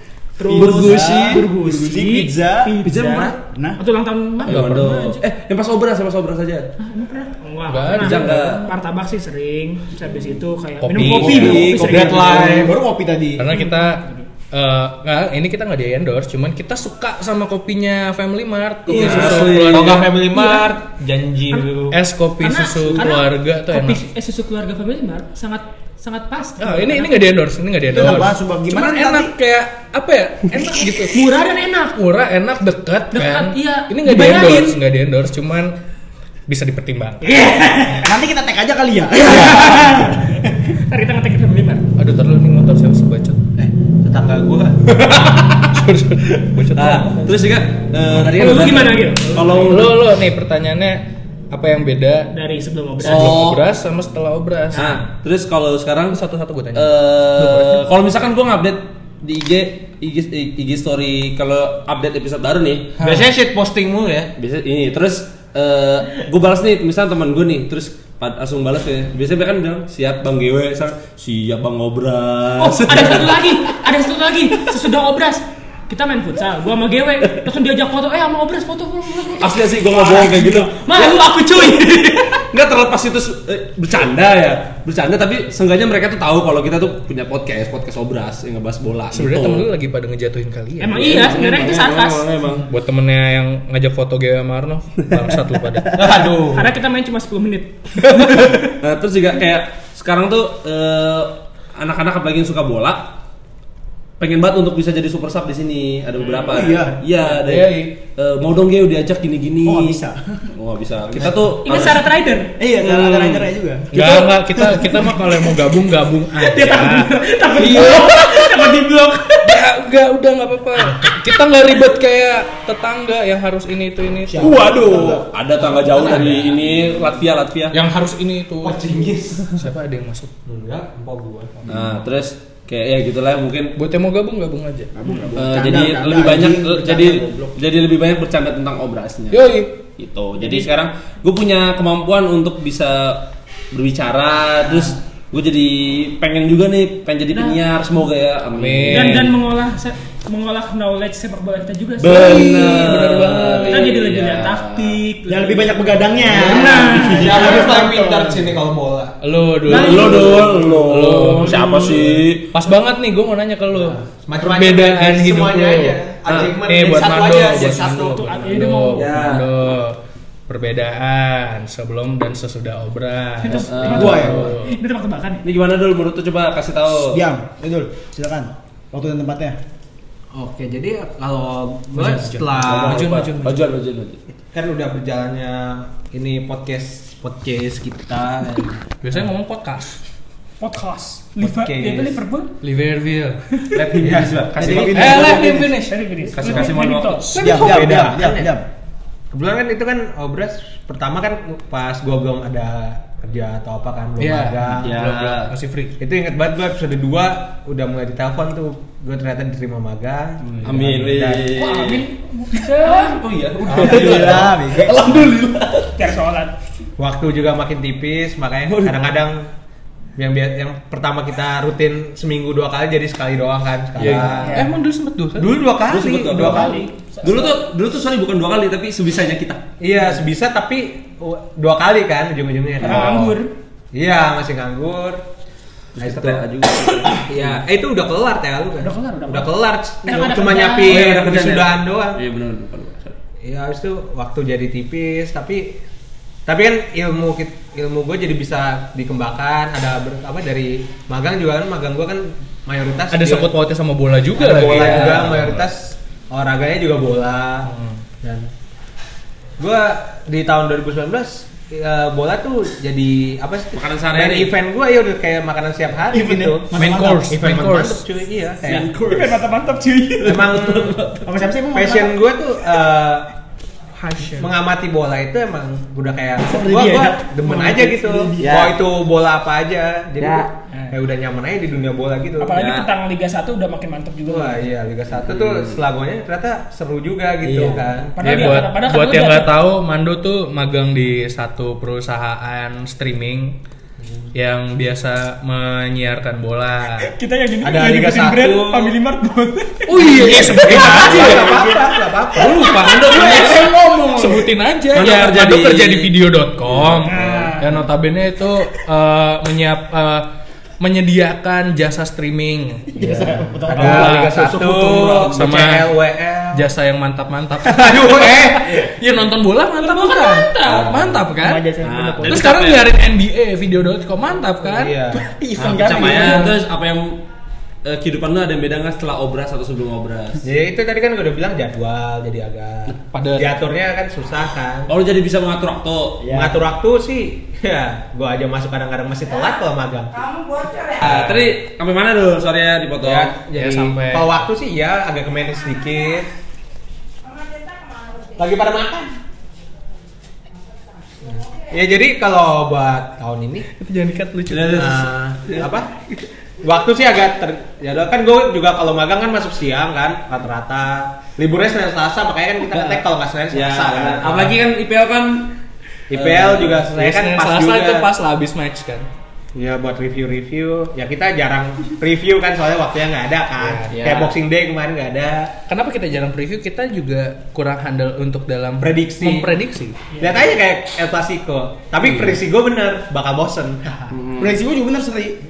Terus Burgusi. burgusi, Burgusi, pizza. Pizza pizza. pernah? Nah, Nah. atau ulang tahun mana? Eh, Mando. Pernah, anjing. Eh, yang pas obras, yang pas obras aja. Ah, emang pernah? Enggak, Enggak, pernah. pizza enggak. Martabak sih sering. Terus habis itu kayak Kopi. minum kopi, Kopi, minum kopi sering. deadline. Baru ngopi tadi. Karena kita eh, nggak, ini kita nggak di endorse, cuman kita suka sama kopinya Family Mart, kopi Iya, susu asli. keluarga, Boga Family Mart, janji lu. es kopi Karena- susu karena keluarga tuh kopi enak. eh, susu keluarga Family Mart sangat sangat pas. Ah, ini ini nggak di endorse, ini nggak di Itu endorse. enak banget, sumpah. Gimana Cuman nanti? enak kayak apa ya? Enak gitu. murah dan enak. Murah, enak, dekat kan. Dekat, iya. Ini nggak di Dibayarin. endorse, nggak di endorse, cuman bisa dipertimbangkan. Nanti kita tag aja kali ya. Ntar kita ngetek ke Family Mart. Aduh, terlalu nih motor saya harus bacot. Eh, tetangga gua. Sorry, sorry. bacot. Nah, banget. terus juga eh, tadi kan Kalau lu udah- gimana gitu? Kalau Oh, lo lo nih pertanyaannya apa yang beda Dari sebelum ngobrol. sebelum Oh. obras sama setelah obras? Ah. Nah, terus kalau sekarang Satu-satu gue tanya. eh kalau misalkan gua ngupdate di IG IG IG story kalau update episode baru nih, Biasanya shit posting mulu ya. biasa ini terus eh gue balas nih misalnya teman gue nih terus pad- langsung balas ya biasanya mereka kan bilang siap bang Gewe Sang, siap bang Oh, Obras ada satu lagi, ada satu lagi. Sesudah obras, kita main futsal, gua sama Gewe, langsung diajak foto, eh sama obras foto foto foto. foto. asli sih gue nggak bohong kayak gitu Malu aku cuy. nggak terlepas itu eh, bercanda ya bercanda tapi seenggaknya mereka tuh tahu kalau kita tuh punya podcast podcast Obras yang ngebahas bola Sebenarnya gitu. temen lu lagi pada ngejatuhin kalian. Emang iya, sebenarnya itu Emang, sarkas. emang, emang. Buat temennya yang ngajak foto Gewa sama Arno, bangsat lu pada. Aduh. Karena kita main cuma 10 menit. Nah, terus juga kayak sekarang tuh eh, anak-anak apalagi yang suka bola pengen banget untuk bisa jadi super sub di sini. Ada beberapa. Oh, iya. Iya, ada. Iya, iya. eh, mau dong Geo diajak gini-gini. Oh, nggak bisa. Oh, nggak bisa. Kita tuh Ingat harus- syarat rider. Eh, Iya, Hmm. ada rider juga. Enggak, enggak, kita kita mah kalau mau gabung gabung aja. Dia takut, takut di blok, takut di blok. Enggak, enggak, udah enggak apa-apa. Kita enggak ribet kayak tetangga yang harus ini itu ini. itu. Waduh, ada tangga jauh dari ini Latvia, Latvia. Yang harus ini itu. Oh, Jinggis. Siapa ada yang masuk? Enggak, empok gua. Nah, terus kayak ya gitulah mungkin Buat yang mau gabung gabung aja. eh, jadi lebih banyak jadi jadi lebih banyak bercanda tentang obrasnya. Yoi. gitu jadi sekarang gue punya kemampuan untuk bisa berbicara terus gue jadi pengen juga nih pengen jadi Nah. penyiar semoga ya Iya. amin Dan dan mengolah se- mengolah knowledge sepak bola kita juga. sih. bener Bener banget. Kita jadi lebih Iya. lihat taktik. Dan Ya, lebih banyak begadangnya. Nah. Benar. Ya, harus paling pintar di sini kalau bola. Lo dulu. Nah, lo dong lo Lo. siapa sih Pas banget nih gue mau nanya ke lu. Nah, Macam-macam. Perbedaan Semuanya hidup lu. aja. Achievement eh jadi buat satu Mando, aja, buat jadi Mando, satu. Iya. buat Ah, Mando, ini mau. buat Ya. Mando. Perbedaan sebelum dan sesudah obras. Eh, Gua ya. Ini tebak-tebakan. ini gimana dulu menurut tuh coba kasih tahu Diam, Idul. Silakan. Waktu dan tempatnya. Oke, jadi kalau gue Maju, maju. Ah, setelah Maju, maju, maju. bajuan bajuan bajuan kan udah berjalannya ini podcast podcast kita Biasanya ngomong podcast. Podcast. Liver, Podcast. itu Liverpool. Liverpool. let Iya, him finish Pak. kasih Jadi- Pak. Eh, let me finish. Seri finish. Kasih- kasih mohon Liverpool. waktu. Diam, diam, diam, diam, diam. kebetulan kan itu kan obras pertama kan pas gue belum ada kerja atau apa kan belum Iya. ada Iya. Belum, Ah. belum. Masih free. itu inget banget gue episode 2 udah mulai ditelepon tuh gue ternyata diterima magang amin Dan- Wah, Iya. amin. oh iya Alhamdulillah, bego. Cari sholat. waktu juga makin tipis makanya kadang-kadang yang bia- yang pertama kita rutin seminggu dua kali jadi sekali doang kan Iya. sekarang Eh, emang dulu sempet dulu kan? dulu dua kali Dulu sempet dua dua kali. kali. dulu tuh dulu tuh sorry bukan dua kali tapi sebisanya kita Iya, sebisa tapi u- dua kali kan ujung-ujungnya kan. Karena nganggur. Iya, masih nganggur. Nah, itu. kita juga Iya, eh, itu udah kelar ya lu kan. Udah kelar, udah Udah kelar. Eh, ada Cuma kerjaan. nyapi Iya, ada kerjaan ya? sudahan doang. iya benar lupa lupa sorry. Iya, habis itu waktu jadi tipis, tapi tapi kan ilmu kit- ilmu gue jadi bisa dikembangkan ada ber- apa dari magang juga kan magang gue kan mayoritas Ada dia- sangkut pautnya sama bola juga ada lagi. bola ya. juga mayoritas olahraganya juga bola Hmm. dan gue di tahun 2019 ya, bola tuh jadi apa sih Makanan sehari-hari. main event gue ya udah kayak makanan siap hari Event gitu ya? Main Mantap, course, main Mantap, course. cuy iya kayak Kan mantap-mantap cuy. emang Sama siapa sih emang? passion gue tuh eh, Hasil. mengamati bola itu emang udah kayak Seperti gue dia, gue ya? demen Mengamati aja gitu seperti dia. mau itu bola apa aja jadi Ya. gua kayak udah nyaman aja di dunia bola gitu Apalagi Ya. tentang Liga 1 udah makin mantap juga. Wah iya Liga 1 tuh selagonya ternyata seru juga gitu Iya. kan. Ya, Padahal dia- buat padahal buat kan yang lu nggak udah- tahu, Mando tuh magang di satu perusahaan streaming yang biasa menyiarkan bola. Kita yang ini Ada yang Liga nyebutin 1. brand Family Mart boleh. Oh iya, sebutin aja. Gak apa-apa, gak apa-apa. Gue lupa Mando ngomong. Sebutin aja. Mando ya, kerja Mando di- kerja di video.com. Nah. Ya notabene itu eh, menyiap eh, menyediakan jasa streaming Biasa potong Ada Ada Liga Liga Satu, 1 sama- WL. jasa yang mantap-mantap Aduh, eh. ya nonton bola mantap bukan mantap mantap kan sama aja Nah, saya Ah, punya Jadi terus sekarang capek. biarin NBA video.com mantap kan Iya. event ya. Nah, kan pencapaian, event. terus apa yang eh, kehidupan lu ada yang beda nggak setelah obras atau sebelum obras? Jadi itu tadi kan gue udah bilang jadwal jadi agak Padat. diaturnya kan susah kan. Oh lu jadi bisa mengatur waktu. Ya. Mengatur waktu sih, ya gue aja masuk kadang-kadang masih telat kalau magang. Ah, Tadi sampai mana dulu? Sorry ya dipotong. Ya, jadi Ya, sampai- kalau waktu sih ya agak ke manage sedikit. Lagi pada makan. Ya jadi kalau buat tahun ini itu jangan dikat lucu Udah, udah, udah. eh, apa? Waktu sih agak ter ya doang. kan gue juga kalau magang kan masuk siang kan rata-rata liburnya Senin Selasa makanya kan kita ngetek kalau nggak Senin Iya, Ya, Selasa kan. benar. apalagi kan IPL kan IPL juga ya saya saya kan pas eh, Iya Selasa juga. itu pas lah habis match kan Ya buat review-review. Ya kita jarang review kan soalnya waktunya nggak ada kan. Iya. Kayak Boxing Day kemarin nggak ada. kenapa kita jarang preview kita juga kurang handal untuk dalam Prediksi. memprediksi Lihat aja kayak El Clasico. Tapi prediksi gue bener bakal bosen. Hmm. Prediksi gue juga bener seri.